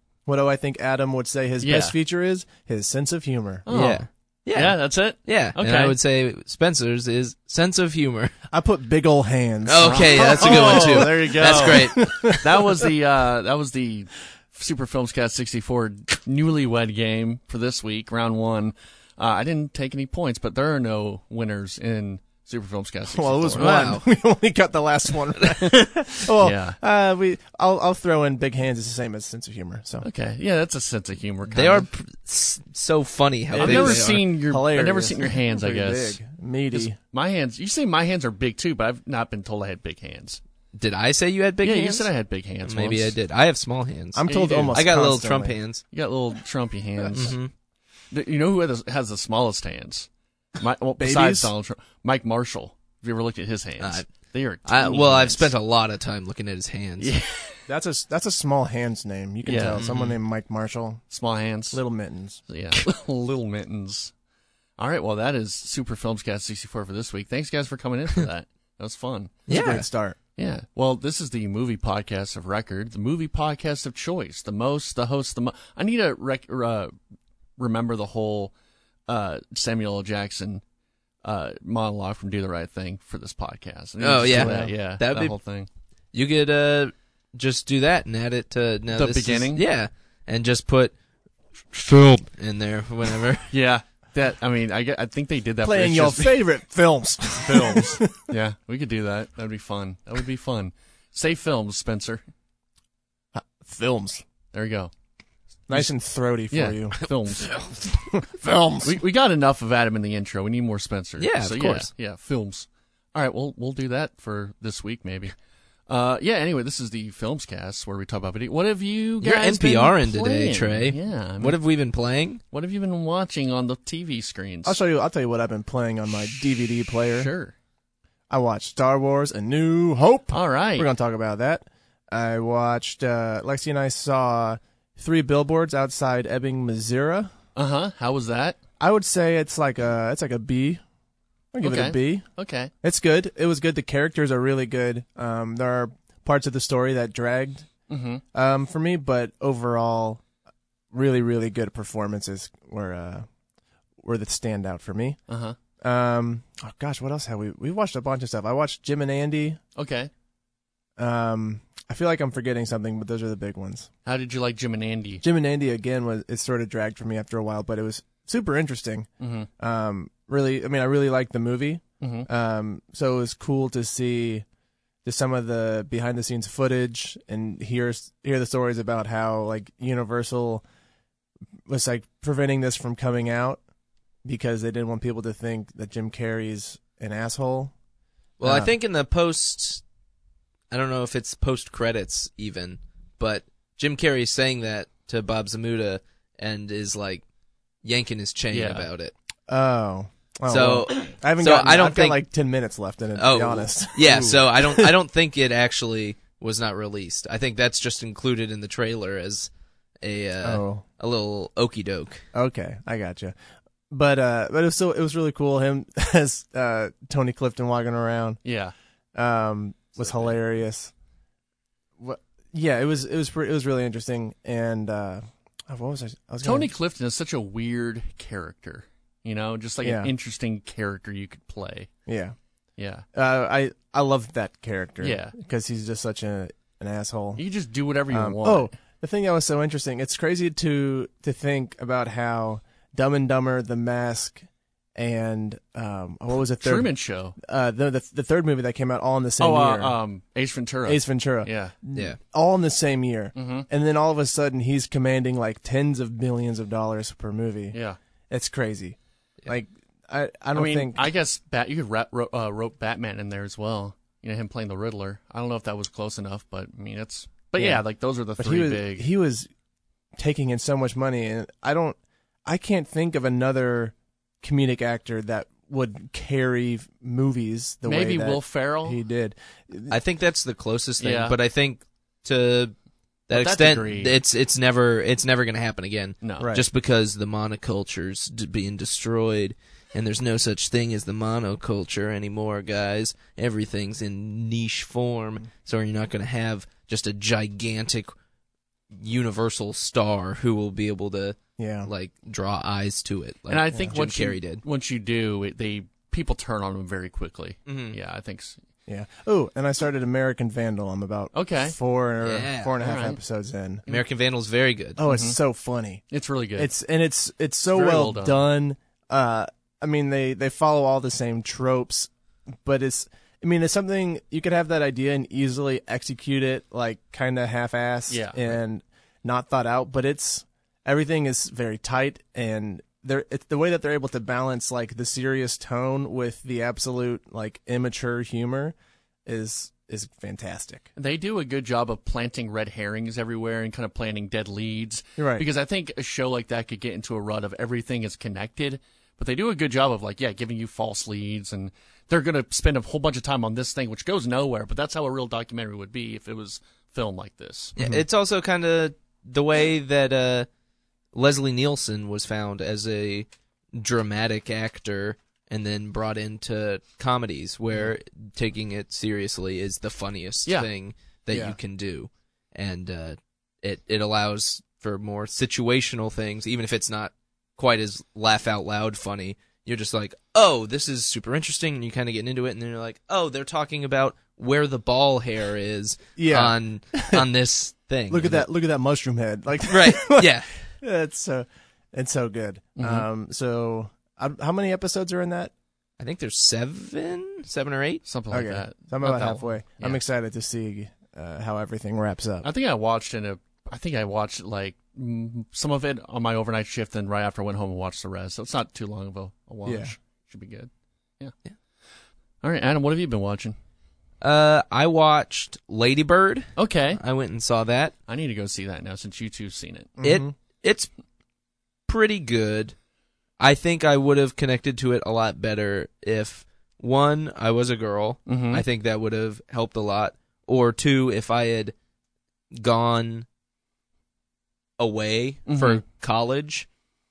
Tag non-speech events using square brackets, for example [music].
What do I think Adam would say his Yeah. best feature is? His sense of humor. Oh. Yeah. Yeah. Yeah. that's it. Yeah. And Okay. I would say Spencer's is sense of humor. I put big ol' hands. [laughs] Okay, that's a good one too. Oh, there you go. That's great. that was the uh, that was the Super Filmscast 64 newlywed game for this week, round one. Uh, I didn't take any points, but there are no winners in Super Filmscast 64. Well, it was Wow. one. [laughs] We only got the last one. [laughs] right. well, Yeah. uh, we. I'll, I'll throw in big hands. It's the same as sense of humor. So Okay, yeah, that's a sense of humor. they kinda. are pr- s- so funny how I've big never they Are. seen your. hilarious. I've never seen your hands. I Pretty guess big, meaty. my hands. You say my hands are big too, but I've not been told I had big hands. Did I say you had big yeah, hands? you said I had big hands. Maybe once. I did. I have small hands. I'm Yeah, told you do. almost. I got little Trump constantly. hands. You got little Uh, Trumpy hands. mm-hmm. Th- You know who has, has the smallest hands? My, well, besides Babies? Donald Trump, Mike Marshall. Have you ever looked at his hands? Uh, they are. I, teeny well, I've hands. spent a lot of time looking at his hands. Yeah. That's a that's a small hands name. You can Yeah. Mm-hmm. tell someone named Mike Marshall. small hands. Little mittens. [laughs] yeah, [laughs] little mittens. All right, well, that is Super Filmscast 64 for this week. Thanks, guys, for coming in for [laughs] that. that was fun. It's Yeah. a great start. Yeah. Well, this is the movie podcast of record, the movie podcast of choice, the most, the host, the mo- I need to rec- uh, remember the whole uh, Samuel L. Jackson uh, monologue from Do the Right Thing for this podcast. I need to Oh, just do yeah. that, yeah, That'd that be- whole thing. You could uh, just do that and add it to now The this is- beginning? yeah, and just put film in there whenever. Yeah, that. I mean, I, get- I think they did that Playing for your It's just- [laughs] favorite films. films. [laughs] yeah, we could do that. That'd be fun. That would be fun. Say films, Spencer. [laughs] films. There you go. Nice and throaty for yeah, [laughs] you. films. Films. we, we got enough of Adam in the intro. We need more Spencer. Yeah, of course. Yeah, films. All right, we'll we'll do that for this week maybe. Uh, yeah. Anyway, this is the films cast where we talk about video. What have you You're guys been NPR in today, playing? Trey. Yeah. I mean, What have we been playing? what have you been watching on the TV screens? I'll show you. I'll tell you what I've been playing on my DVD player. Sure. I watched Star Wars: A New Hope. All right. We're gonna talk about that. I watched. Uh, Lexi and I saw three billboards outside Ebbing, Missouri. Uh huh. How was that? I would say it's like a it's like a B. I'll give it Okay. a B. Okay. It's good. It was good. The characters are really good. Um, there are parts of the story that dragged Mhm. um, for me, but overall, really, really good performances were uh, were the standout for me. Uh huh. Um, oh gosh, what else have we? We watched a bunch of stuff. I watched Jim and Andy. Okay. Um, I feel like I'm forgetting something, but those are the big ones. How did you like Jim and Andy? Jim and Andy again was it sort of dragged for me after a while, but it was super interesting. Mhm. Um, really, I mean, I really liked the movie. Mhm. Um, so it was cool to see just some of the behind the scenes footage and hear hear the stories about how like Universal was like preventing this from coming out because they didn't want people to think that Jim Carrey's an asshole. Well, I Uh, think in the post, I don't know if it's post credits even, but Jim Carrey's saying that to Bob Zamuda and is like yanking his chain Yeah. about it. Oh. Oh, so well. I haven't so gotten, I don't I've got think- like 10 minutes left in it to oh, be honest. [laughs] yeah. So I don't I don't think it actually was not released. I think that's just included in the trailer as a uh, oh. a little okey doke. Okay, I gotcha. But uh, but it was still it was really cool. Him [laughs] as uh, Tony Clifton walking around Yeah. um, was hilarious. What? Yeah, it was it was pre- it was really interesting. And uh, oh, what was I? I was Tony Gonna, Clifton is such a weird character. You know, just like Yeah. an interesting character you could play. yeah, Yeah. uh, I I love that character. Yeah. because he's just such a an asshole. You can just do whatever you Um, want. Oh, the thing that was so interesting. It's crazy to to think about how Dumb and Dumber, The Mask, and um, what was the third? Truman Show. uh, the, the the third movie that came out all in the same Oh, uh, year, um, Ace Ventura. Ace Ventura, Yeah. Mm. Mm-hmm. Yeah. all in the same year, and then all of a sudden he's commanding like tens of billions of dollars per movie. Yeah. It's crazy. Like I, I I don't mean, think I guess Bat. You could wrap, ro- uh, rope Batman in there as well. You know, him playing the Riddler. I don't know if that was close enough, but I mean, it's. But yeah, Yeah. like those are the but three he was big. he was taking in so much money, and I don't, I can't think of another comedic actor that would carry f- movies the Maybe way that Will Ferrell. he did. I think that's the closest thing. Yeah. But I think to that that extent, degree- it's it's never it's never going to happen again. no. Right. Just because the monoculture's d- being destroyed, and there's no such thing as the monoculture anymore, guys. Everything's in niche form, so you're not going to have just a gigantic universal star who will be able to Yeah, like draw eyes to it. Like and I think Jim once Carrey you Mm. did. once you do, it, they people turn on him very quickly. Mm-hmm. Yeah, I think. So. yeah. Oh, and I started American Vandal. I'm about Okay. four Yeah, four and a half alright. Mm-hmm. episodes in. American Vandal's very good. Oh, it's so funny. It's really good. It's and it's it's so Very well well, done. done. Uh, I mean they they follow all the same tropes, but it's I mean it's something you could have that idea and easily execute it like kind of half assed Yeah. and not thought out. But it's everything is very tight and they're it's the way that they're able to balance like the serious tone with the absolute like immature humor is is fantastic. They do a good job of planting red herrings everywhere and kind of planting dead leads. You're right. Because I think a show like that could get into a rut of everything is connected, but they do a good job of like, yeah, giving you false leads and they're going to spend a whole bunch of time on this thing, which goes nowhere, but that's how a real documentary would be if it was filmed like this. Mm-hmm. Yeah, It's also kind of the way that uh, Leslie Nielsen was found as a dramatic actor and then brought into comedies, where taking it seriously is the funniest Yeah. thing that Mm-hmm. Yeah. you can do, and uh, it it allows for more situational things, even if it's not quite as laugh out loud funny. You're just like, oh, this is super interesting, and you kind of get into it, and then you're like, oh, they're talking about where the ball hair is Yeah. on on [laughs] this thing. Look at that! Look at that mushroom [laughs] head! [laughs] Like Right. Yeah. It's so it's so good. Um, so I, how many episodes are in that? I think there's seven, seven or eight. Something like that. so I'm Not about that halfway. long. I'm Yeah. excited to see uh, how everything wraps up. I think I watched in a, I think I watched like mm, some of it on my overnight shift, and right after I went home and watched the rest. So it's not too long of a, a watch. Yeah. Should be good. Yeah. yeah. All right, Adam, what have you been watching? Uh, I watched Ladybird. Okay, I went and saw that. I need to go see that now since you two've seen it. Mm-hmm. It it's pretty good. I think I would have connected to it a lot better if one I was a girl. Mhm. Mm-hmm. I think that would have helped a lot. Or two, if I had gone away Mm-hmm. for Mhm. college,